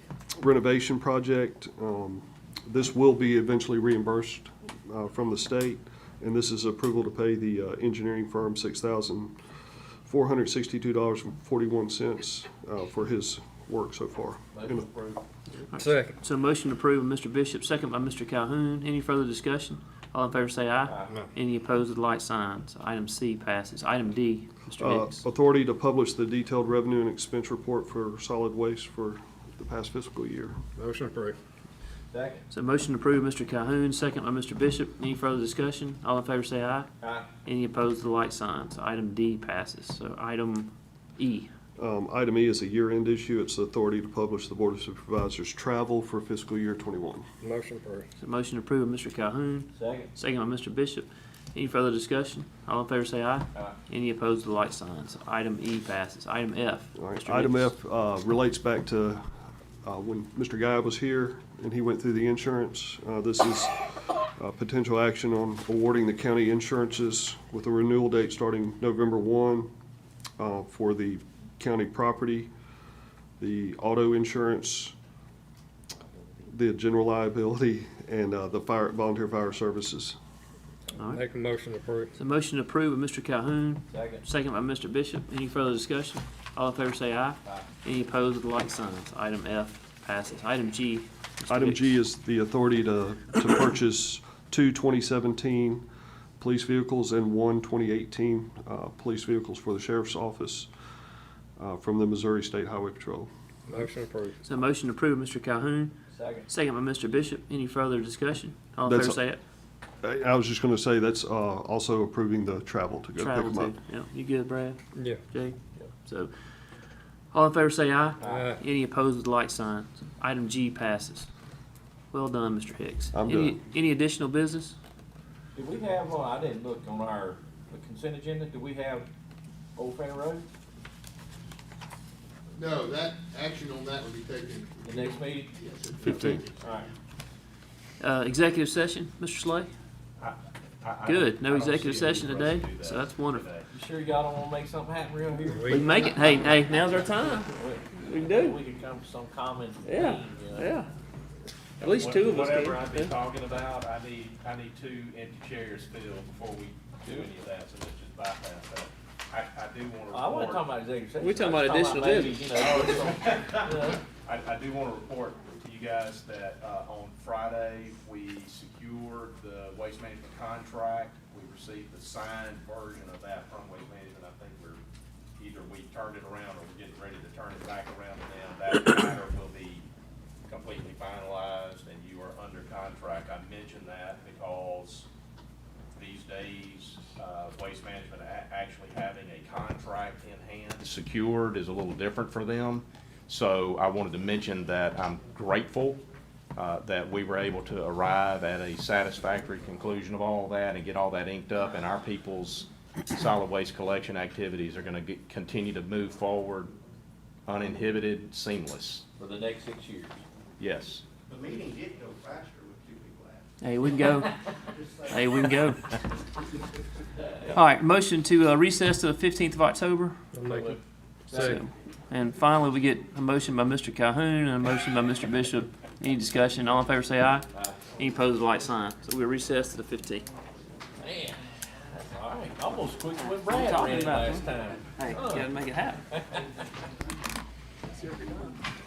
renovation project. Um, This will be eventually reimbursed uh, from the state, and this is approval to pay the uh, engineering firm $6,462.41 uh, for his work so far. And, uh, Second. So motion approved by Mr. Bishop, second by Mr. Calhoun. Any further discussion? All in favor say aye. No. Any opposed with light signs. Item C passes. Item D, Mr. uh, Hicks. Authority to publish the detailed revenue and expense report for solid waste for the past fiscal year. Motion approved. Second. So motion approved, Mr. Calhoun, second by Mr. Bishop. Any further discussion? All in favor say aye. Aye. Ah, Any opposed with light signs. Item D passes. So item E. Um, Item E is a year-end issue. It's the authority to publish the Board of Supervisors' travel for fiscal year '21. Motion approved. So motion approved by Mr. Calhoun, Second. second by Mr. Bishop. Any further discussion? All in favor say aye. Aye. Any opposed with light signs. Item E passes. Item F. All right, Mr. Item Hicks. F uh, relates back to uh, when Mr. Guy was here and he went through the insurance. Uh, This is uh, potential action on awarding the county insurances with a renewal date starting November 1 uh, for the county property, the auto insurance, the general liability, and uh, the fire, volunteer fire services. All right. Make a motion approved. So motion approved by Mr. Calhoun, Second. second by Mr. Bishop. Any further discussion? All in favor say aye. Aye. Any opposed with like signs. Item F passes. Item G. Mr. Item Hicks. G is the authority to, to purchase two 2017 police vehicles and one 2018 uh, police vehicles for the sheriff's office uh, from the Missouri State Highway Patrol. Motion approved. So motion approved by Mr. Calhoun, Second. second by Mr. Bishop. Any further discussion? All in favor That's- say aye. I I was just going to say, that's uh, also approving the travel to go pick Travel them up. too. Yeah, you good, Brad? Yeah. Jay? So, all in favor say aye. Aye. Any opposed with like signs. Item G passes. Well done, Mr. Hicks. I'm Any- done. Any additional business? Do we have, uh, I didn't look on our consent agenda, do we have Old Fair Road, No, that, action on that would be taken. the next meeting? Yes, it- Fifteen. Alright. Uh, executive session, Mr. Slay? Good, no executive session today, so that's wonderful. You sure y'all don't wanna make something happen real here? We can make it, hey, hey, now's our time. We can do. We could come to some common Yeah, theme, you know? yeah. At least two of us can. Whatever I've yeah. been talking about, I need, I need two empty chairs filled before we do any of that, so let's just bypass that. I, I do wanna report. I wasn't talking about executive session. We talking I was about additional maybe, you know, some- you know, I, I do want to report to you guys that, uh, on Friday, we secured the waste management contract. We received the signed version of that from waste management. I think we're, either we turned it around or we're getting ready to turn it back around to them. That matter will be completely finalized and you are under contract. I mention that because these days, uh, Waste Management a- actually having a contract in hand. Secured is a little different for them. So I wanted to mention that I'm grateful uh, that we were able to arrive at a satisfactory conclusion of all that and get all that inked up. And our people's solid waste collection activities are going to continue to move forward uninhibited, seamless. For the next six years. Yes. The meeting did go faster with two people out. Hey, we can go. Just saying. Hey, we can go. All right, motion to uh, recess to the fifteenth of October. I'll make it. So- And finally, we get a motion by Mr. Calhoun and a motion by Mr. Bishop. Any discussion? All in favor, say aye. Any opposed, like sign. So we recess to the fifteenth. Man, that's alright, almost quick with Brad talking ran about last time. Hey, gotta make it happen.